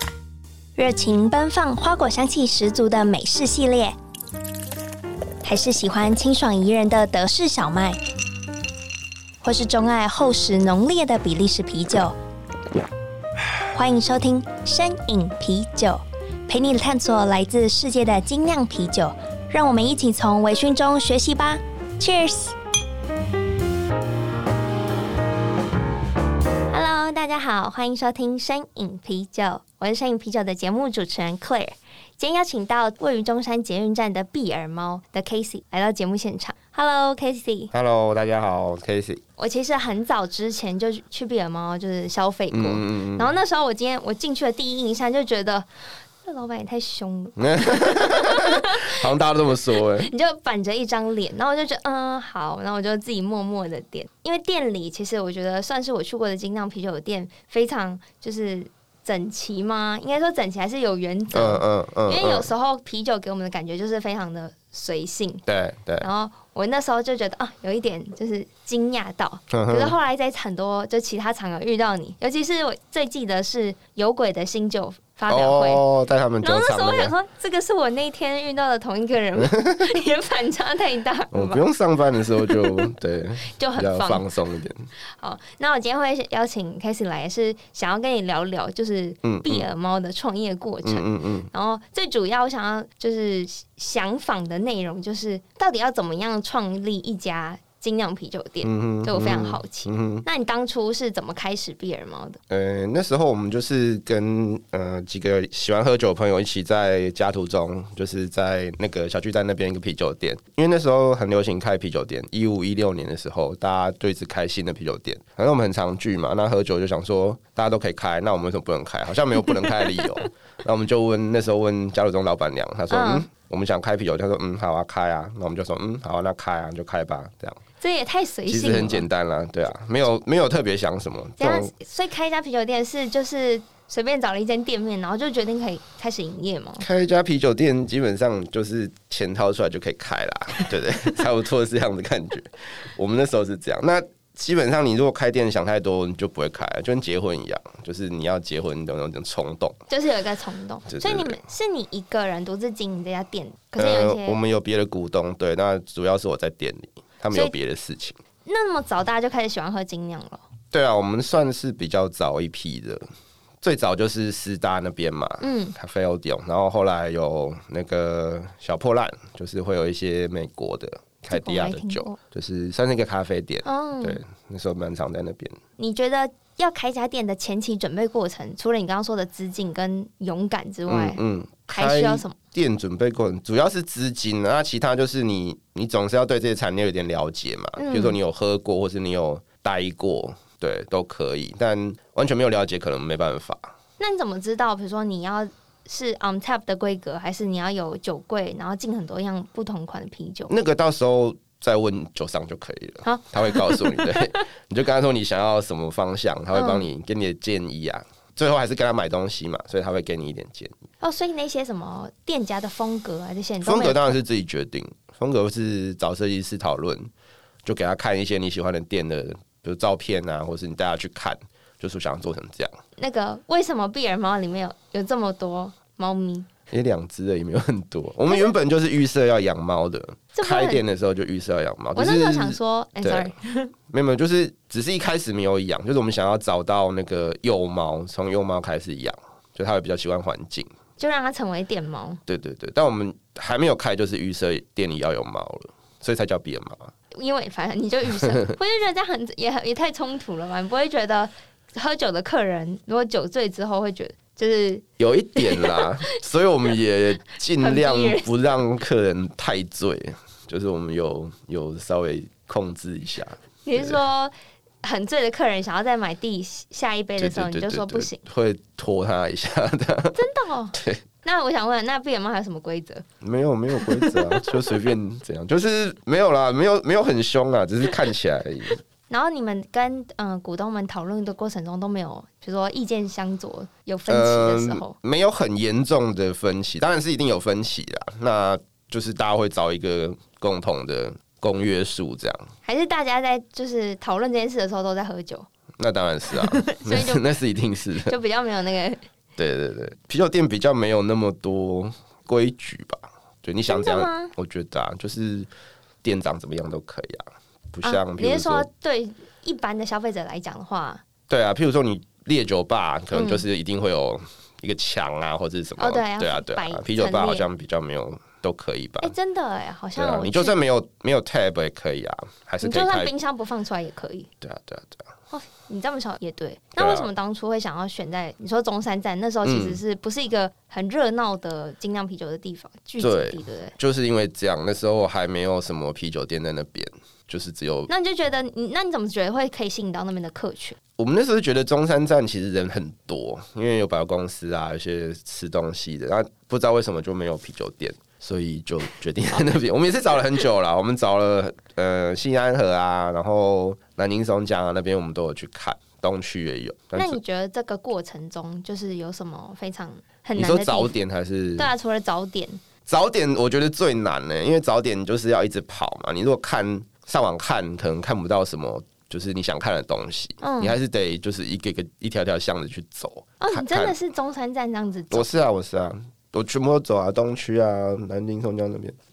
热情奔放、花果香气十足的美式系列，还是喜欢清爽宜人的德式小麦，或是钟爱厚实浓烈的比利时啤酒。欢迎收听《深饮啤酒》，陪你探索来自世界的精酿啤酒，让我们一起从微醺中学习吧。Cheers！Hello，大家好，欢迎收听《深饮啤酒》，我是《深饮啤酒》的节目主持人 Claire。今天邀请到位于中山捷运站的碧耳猫的 Casey 来到节目现场。Hello，Casey。 Hello，大家好，我是 Casey。我其实很早之前就去碧耳猫就是消费过，嗯嗯然后那时候我今天我进去的第一印象就觉得这老板也太凶了， 嗯，好像大家都这么说哎。你就板着一张脸，然后我就觉得嗯好，然后我就自己默默的点，因为店里其实我觉得算是我去过的精酿啤酒店非常就是整齐吗？应该说整齐还是有原嗯则，嗯嗯，因为有嗯时候啤酒给我们的感觉就是非常的随性，对对，然后我那时候就觉得啊有一点就是惊讶到，嗯可是哼后来在很多就其他场合遇到你，尤其是我最记得是有鬼的新酒发表会。哦，在他们酒然后那厂时候我那想个，说，这个是我那天遇到的同一个 人吗？也反差太大我了吧哦不，用上班的时候就对就 比很较放。放松一点。好，那我今天会邀请 c a s e y 来，是想要跟你聊聊，就是嗯嗯碧尔猫的创业过程。嗯嗯嗯，然后最主要我想要就是想访的内容，就是到底要怎么样创立一家精酿啤酒店？嗯哼对我非常好奇。嗯哼。那你当初是怎么开始碧尔猫的？呃，那时候我们就是跟呃几个喜欢喝酒的朋友一起在家途中，就是在那个小巨蛋那边一个啤酒店，因为那时候很流行开啤酒店，一五一六年的时候，大家对此开新的啤酒店，反正我们很常聚嘛，那喝酒就想说大家都可以开，那我们为什么不能开？好像没有不能开的理由，那我们就问那时候问家途中老板娘，她说嗯嗯。我们想开啤酒，店，她说嗯好啊开啊，那我们就说嗯好啊那开啊就开吧，这样这也太随其性实了。很简单啦，对啊，没有没有特别想什么，等一就下，所以开一家啤酒店是就是随便找了一间店面，然后就决定可以开始营业吗？开一家啤酒店，基本上就是钱掏出来就可以开 啦，对不对？ 差不多是这样的感觉。我们那时候是这样。那基本上你如果开店想太多，你就不会开了，就跟结婚一样，就是你要结婚，你懂那种冲动。就是有一个冲动，对对对所以你们是你一个人独自经营这家店，可是有呃一些、，我们有别的股东，对，那主要是我在店里，他们所以有别的事情。那么早大家就开始喜欢喝精酿了。对啊，我们算是比较早一批的，最早就是师大那边嘛，嗯，咖啡欧迪然后后来有那个小破烂，就是会有一些美国的凯迪亚的这个我没听过酒，就是算是一个咖啡店。对嗯，，那时候蛮常在那边。你觉得要开一家店的前期准备过程，除了你刚刚说的资金跟勇敢之外嗯，嗯，还需要什么？店准备过程主要是资金，那其他就是你，你总是要对这些产业有点了解嘛。嗯比如说你有喝过，或是你有待过，对，都可以。但完全没有了解，可能没办法。那你怎么知道？比如说你要是 on tap 的规格，还是你要有酒柜，然后进很多样不同款的啤酒？那个到时候再问酒商就可以了，好他会告诉 你，对，你就跟他说你想要什么方向，他会帮嗯你给你的建议啊。最后还是跟他买东西嘛，所以他会给你一点建议。哦，所以那些什么店家的风格啊，这些你都风没格有当然是自己决定，风格是找设计师讨论，就给他看一些你喜欢的店的，比如照片啊，或是你带他去看，就是想要做成这样。那个为什么碧尔猫里面有有这么多猫咪？因为两只的也没有很多，我们原本就是预设要养猫的，这不会开很店的时候就预设要养猫。我只那时候是想说，哎、s 对 o r r y 没有没有，就是只是一开始没有养，就是我们想要找到那个幼猫，从幼猫开始养，就它会比较喜欢环境。就让它成为电猫。对对对，但我们还没有开，就是预设店里要有猫了，所以才叫比尔猫。因为反正你就预 设，我就觉得这样很也很也太冲突了吧？你不会觉得喝酒的客人如果酒醉之后会觉得就是有一点啦，所以我们也尽量很逼人不让客人太醉，就是我们有有稍微控制一下。你是说很醉的客人想要再买第下一杯的时候，你就说不行，，会拖他一下的。 真的哦。对，那我想问，那碧尔猫还有什么规则？没有没有规则啊，就随便怎样，就是没有啦，没有没有很凶啊，只是看起来而已。然后你们跟嗯、呃股东们讨论的过程中都没有，比如说意见相左、有分歧的时候，嗯没有很严重的分歧，当然是一定有分歧啦。那就是大家会找一个共同的公约数，这样还是大家在就是讨论这件事的时候都在喝酒？那当然是 啊，那所以就是那是一定是的。就比较没有那个。对对对，啤酒店比较没有那么多规矩吧？对，你想怎真的吗样？我觉得啊，就是店长怎么样都可以啊，不像、啊、比你如是说嗯对一般的消费者来讲的话，对啊，譬如说你烈酒吧，可能就是一定会有一个墙啊，或者是什么，哦对啊对啊，对摆啊，啤酒吧陈列好像比较没有，都可以吧哎、？真的哎、好对像啊，我你就去算没有没有 tab 也可以啊，还是你可以就算开，冰箱不放出来也可以。对啊，对啊，对啊，哦，你这么巧也对。对那啊嗯为什么当初会想要选在你说中山站？那时候其实是不是一个很热闹的精酿啤酒的地方聚集地，对不对？就是因为这样，那时候还没有什么啤酒店在那边，就是只有那你就觉得你，那你怎么觉得会可以吸引到那边的客群？我们那时候觉得中山站其实人很多，因为有百货公司啊，有些吃东西的，然后不知道为什么就没有啤酒店，所以就决定在那边。我们也是找了很久了，我们找了呃新安河啊，然后南宁松江啊那边我们都有去看，东区也有。但那是你觉得这个过程中，就是有什么非常很你难说的地早方？点还是对啊，除了早点，早点我觉得最难呢、因为早点就是要一直跑嘛。你如果看上网看，可能看不到什么就是你想看的东西，嗯你还是得就是一个一个一条条巷子去走。哦，看你真的看是中山站这样子走我？是啊，我是啊，我全部都走啊，东区啊，南京松江那边。